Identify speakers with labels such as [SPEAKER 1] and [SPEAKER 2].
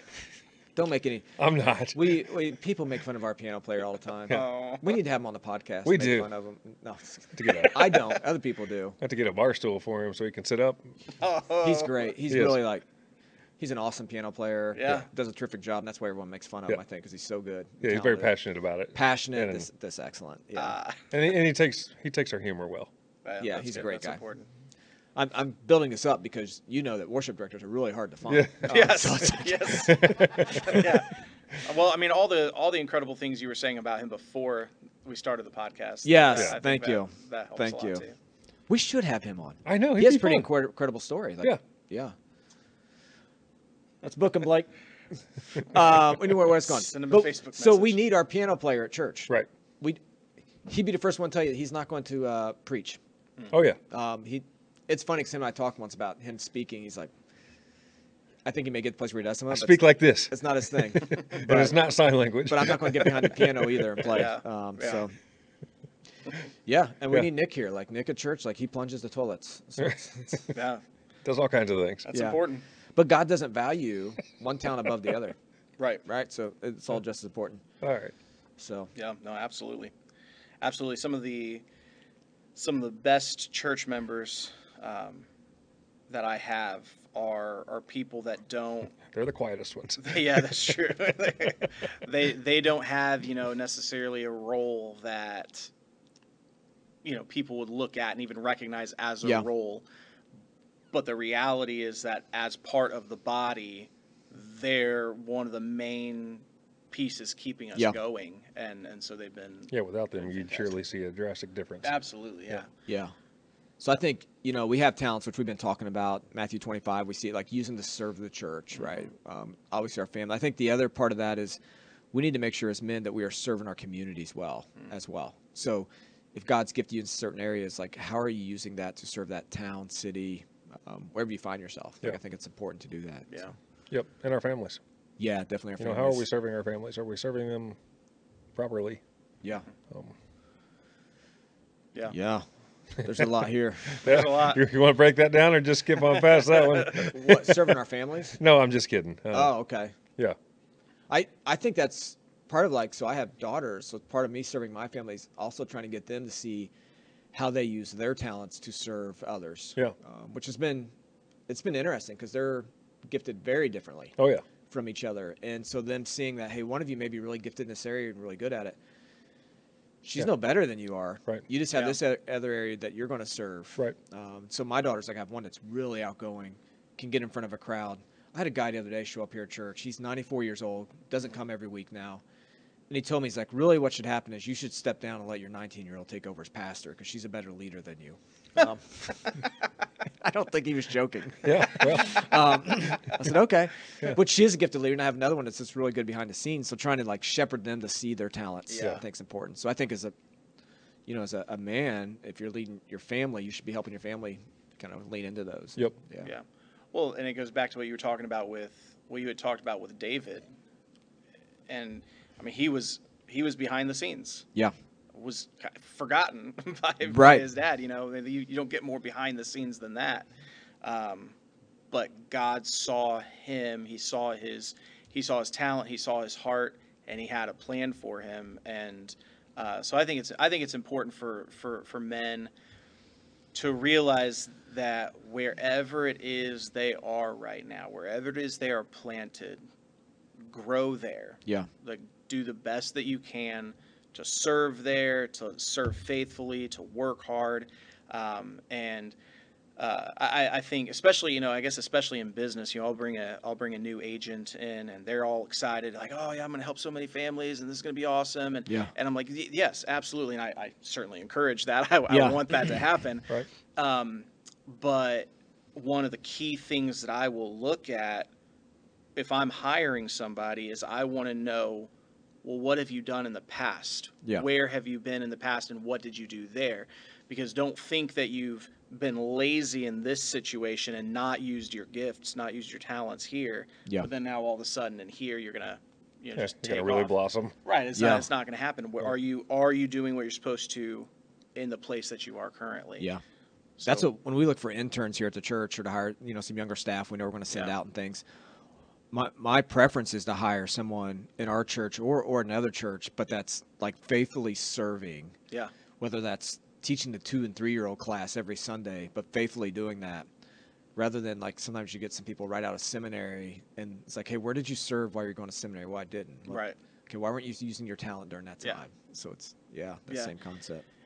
[SPEAKER 1] don't make any.
[SPEAKER 2] I'm not.
[SPEAKER 1] We, we people make fun of our piano player all the time.
[SPEAKER 3] Aw.
[SPEAKER 1] We need to have him on the podcast.
[SPEAKER 2] We
[SPEAKER 1] make
[SPEAKER 2] do.
[SPEAKER 1] fun of him. No,
[SPEAKER 2] to get a, I
[SPEAKER 1] I don't. Other people do.
[SPEAKER 2] have to get a bar stool for him so he can sit up.
[SPEAKER 1] He's great. He's
[SPEAKER 2] Uh, He is.
[SPEAKER 1] really like, he's an awesome piano player.
[SPEAKER 3] Yeah.
[SPEAKER 1] does a terrific job, and that's why everyone makes fun of him.
[SPEAKER 2] Yeah.
[SPEAKER 1] I think because he's so good.
[SPEAKER 2] Yeah, he's very
[SPEAKER 1] talented,
[SPEAKER 2] passionate about it.
[SPEAKER 1] Passionate.
[SPEAKER 2] And,
[SPEAKER 1] This, this excellent. Yeah,
[SPEAKER 3] Ah,
[SPEAKER 2] and, he, and he takes he takes our humor well.
[SPEAKER 3] well,
[SPEAKER 1] Yeah,
[SPEAKER 3] that's
[SPEAKER 1] he's a
[SPEAKER 3] good.
[SPEAKER 1] great
[SPEAKER 3] That's
[SPEAKER 1] guy.
[SPEAKER 3] important.
[SPEAKER 1] I'm, I'm building this up because you know that worship directors are really hard to find.
[SPEAKER 2] Yeah.
[SPEAKER 1] Uh, so
[SPEAKER 3] yes.
[SPEAKER 1] it's like-
[SPEAKER 3] yes. yeah. Well, I mean, all the all the incredible things you were saying about him before we started the podcast. uh,
[SPEAKER 2] Yeah.
[SPEAKER 1] Yes,
[SPEAKER 3] think
[SPEAKER 1] thank
[SPEAKER 3] that-
[SPEAKER 1] you.
[SPEAKER 3] That helps
[SPEAKER 1] Thank
[SPEAKER 3] a lot
[SPEAKER 1] you.
[SPEAKER 3] Too.
[SPEAKER 1] we should have him on.
[SPEAKER 2] I know,
[SPEAKER 1] he
[SPEAKER 2] he'd
[SPEAKER 1] has
[SPEAKER 2] be
[SPEAKER 1] a pretty
[SPEAKER 2] fun.
[SPEAKER 1] incredi- incredible story. Like,
[SPEAKER 2] Yeah.
[SPEAKER 1] yeah. Let's book him, Blake. uh, we knew where it's going.
[SPEAKER 3] Send him a Facebook
[SPEAKER 1] so we
[SPEAKER 3] message.
[SPEAKER 1] need our piano player at church.
[SPEAKER 2] Right.
[SPEAKER 1] We, he'd be the first one to tell you that he's not going to uh, preach.
[SPEAKER 2] Oh yeah.
[SPEAKER 1] Um, he, it's funny because him and I talked once about him speaking. He's like, I think he may get the place where he does some of
[SPEAKER 2] I
[SPEAKER 1] it, but
[SPEAKER 2] speak like this,
[SPEAKER 1] it's not his thing.
[SPEAKER 2] and
[SPEAKER 1] but,
[SPEAKER 2] it's not sign language.
[SPEAKER 1] but I'm not going to get behind the piano either and play.
[SPEAKER 3] Yeah,
[SPEAKER 1] Um,
[SPEAKER 3] yeah.
[SPEAKER 1] So, yeah, and we
[SPEAKER 2] Yeah.
[SPEAKER 1] need Nick here. Like Nick at church, like he plunges the toilets. So it's- it's-
[SPEAKER 3] Yeah,
[SPEAKER 2] Does all kinds of things.
[SPEAKER 3] that's
[SPEAKER 1] Yeah.
[SPEAKER 3] important.
[SPEAKER 1] but God doesn't value one town above the other,
[SPEAKER 3] Right.
[SPEAKER 1] right? So it's all just as important.
[SPEAKER 2] All right.
[SPEAKER 1] So
[SPEAKER 3] Yeah. No. Absolutely. Absolutely. Some of the some of the best church members um, that I have are are people that don't
[SPEAKER 2] They're the quietest ones.
[SPEAKER 3] yeah, that's true. they they don't have you know necessarily a role that you know people would look at and even recognize as a
[SPEAKER 1] Yeah.
[SPEAKER 3] role. But the reality is that as part of the body, they're one of the main pieces keeping us
[SPEAKER 1] Yeah.
[SPEAKER 3] going, and and so they've been
[SPEAKER 2] Yeah, without them, you'd
[SPEAKER 3] Fantastic.
[SPEAKER 2] surely see a drastic difference.
[SPEAKER 3] absolutely yeah.
[SPEAKER 1] yeah. So I think you know we have talents which we've been talking about Matthew 25. We see it like using to serve the church,
[SPEAKER 2] Mm-hmm.
[SPEAKER 1] right? Um, obviously our family. I think the other part of that is we need to make sure as men that we are serving our communities well
[SPEAKER 2] Mm.
[SPEAKER 1] as well. So if God's gifted you in certain areas, like how are you using that to serve that town, city, um, wherever you find yourself? Like,
[SPEAKER 2] Yeah.
[SPEAKER 1] I think it's important to do that.
[SPEAKER 3] Yeah.
[SPEAKER 1] So,
[SPEAKER 2] Yep, and our families.
[SPEAKER 1] yeah, definitely. Our
[SPEAKER 2] You know, how are we
[SPEAKER 1] families.
[SPEAKER 2] serving our families? Are we serving them properly?
[SPEAKER 1] Yeah.
[SPEAKER 2] Um,
[SPEAKER 3] yeah.
[SPEAKER 1] Yeah. There's a lot here.
[SPEAKER 3] There's a lot.
[SPEAKER 2] You, want to break that down or just skip on past that one?
[SPEAKER 1] What serving our families?
[SPEAKER 2] No, I'm just kidding. Uh,
[SPEAKER 1] Oh, okay.
[SPEAKER 2] yeah,
[SPEAKER 1] I I think that's part of like so I have daughters, so part of me serving my family is also trying to get them to see how they use their talents to serve others.
[SPEAKER 2] Yeah.
[SPEAKER 1] Um, which has been it's been interesting because they're gifted very differently
[SPEAKER 2] oh yeah,
[SPEAKER 1] from each other, and so them seeing that hey, one of you may be really gifted in this area and really good at it. she's
[SPEAKER 2] Yeah.
[SPEAKER 1] no better than you are.
[SPEAKER 2] Right.
[SPEAKER 1] You just have
[SPEAKER 3] Yeah.
[SPEAKER 1] this o- other area that you're going to serve.
[SPEAKER 2] Right.
[SPEAKER 1] Um, so my daughter's like, I have one that's really outgoing, can get in front of a crowd. I had a guy the other day show up here at church. He's 94 years old, doesn't come every week now. And he told me, he's like, really, what should happen is you should step down and let your 19 year old take over as pastor because she's a better leader than you. Um, I don't think he was joking.
[SPEAKER 2] Yeah. Well,
[SPEAKER 1] Um, I said, okay. But she is a gifted leader, and I have another one that's just really good behind the scenes. So trying to like shepherd them to see their talents,
[SPEAKER 3] Yeah.
[SPEAKER 1] I think is important. So I think as a, you know, as a, a man, if you're leading your family, you should be helping your family kind of lean into those.
[SPEAKER 2] Yep.
[SPEAKER 1] Yeah.
[SPEAKER 3] Yeah. Well, and it goes back to what you were talking about with what you had talked about with David. And I mean, he was he was behind the scenes,
[SPEAKER 1] Yeah.
[SPEAKER 3] was ki- forgotten by, by
[SPEAKER 1] Right.
[SPEAKER 3] his dad. You know, you, you don't get more behind the scenes than that. Um, but God saw him. He saw his he saw his talent. He saw his heart, and he had a plan for him. And uh, so I think it's I think it's important for for for men to realize that wherever it is they are right now, wherever it is they are planted, grow there.
[SPEAKER 1] Yeah.
[SPEAKER 3] Like do the best that you can to serve there, to serve faithfully, to work hard, um, and uh, I, I think especially you know I guess especially in business you know I'll bring a I'll bring a new agent in and they're all excited like oh yeah I'm gonna help so many families and this is gonna be awesome and
[SPEAKER 1] Yeah.
[SPEAKER 3] and I'm like "Y- yes absolutely and I, I certainly encourage that I, I
[SPEAKER 1] Yeah.
[SPEAKER 3] want that to happen
[SPEAKER 2] right.
[SPEAKER 3] um, but one of the key things that I will look at if I'm hiring somebody is I want to know, well, what have you done in the past?
[SPEAKER 1] Yeah.
[SPEAKER 3] Where have you been in the past and what did you do there? Because don't think that you've been lazy in this situation and not used your gifts, not used your talents here.
[SPEAKER 1] Yeah.
[SPEAKER 3] But then now all of a sudden in here you're gonna you know
[SPEAKER 2] Yeah,
[SPEAKER 3] just
[SPEAKER 2] it's going
[SPEAKER 3] take
[SPEAKER 2] to really
[SPEAKER 3] off.
[SPEAKER 2] blossom.
[SPEAKER 3] Right. It's
[SPEAKER 1] Yeah.
[SPEAKER 3] not. It's not going to happen. Where are you? Are you doing what you're supposed to, in the place that you are currently?
[SPEAKER 1] Yeah. That's
[SPEAKER 3] So-
[SPEAKER 1] what when we look for interns here at the church or to hire, you know, some younger staff we know we're going to send
[SPEAKER 3] Yeah.
[SPEAKER 1] out and things. My my preference is to hire someone in our church or or another church, but that's like faithfully serving.
[SPEAKER 3] Yeah.
[SPEAKER 1] whether that's teaching the two and three year old class every Sunday, but faithfully doing that, rather than like sometimes you get some people right out of seminary and it's like, hey, where did you serve while you're going to seminary? Well, I didn't. Well,
[SPEAKER 3] Right.
[SPEAKER 1] Okay, why weren't you using your talent during that
[SPEAKER 3] Yeah.
[SPEAKER 1] time? So it's yeah, the
[SPEAKER 3] Yeah.
[SPEAKER 1] same concept.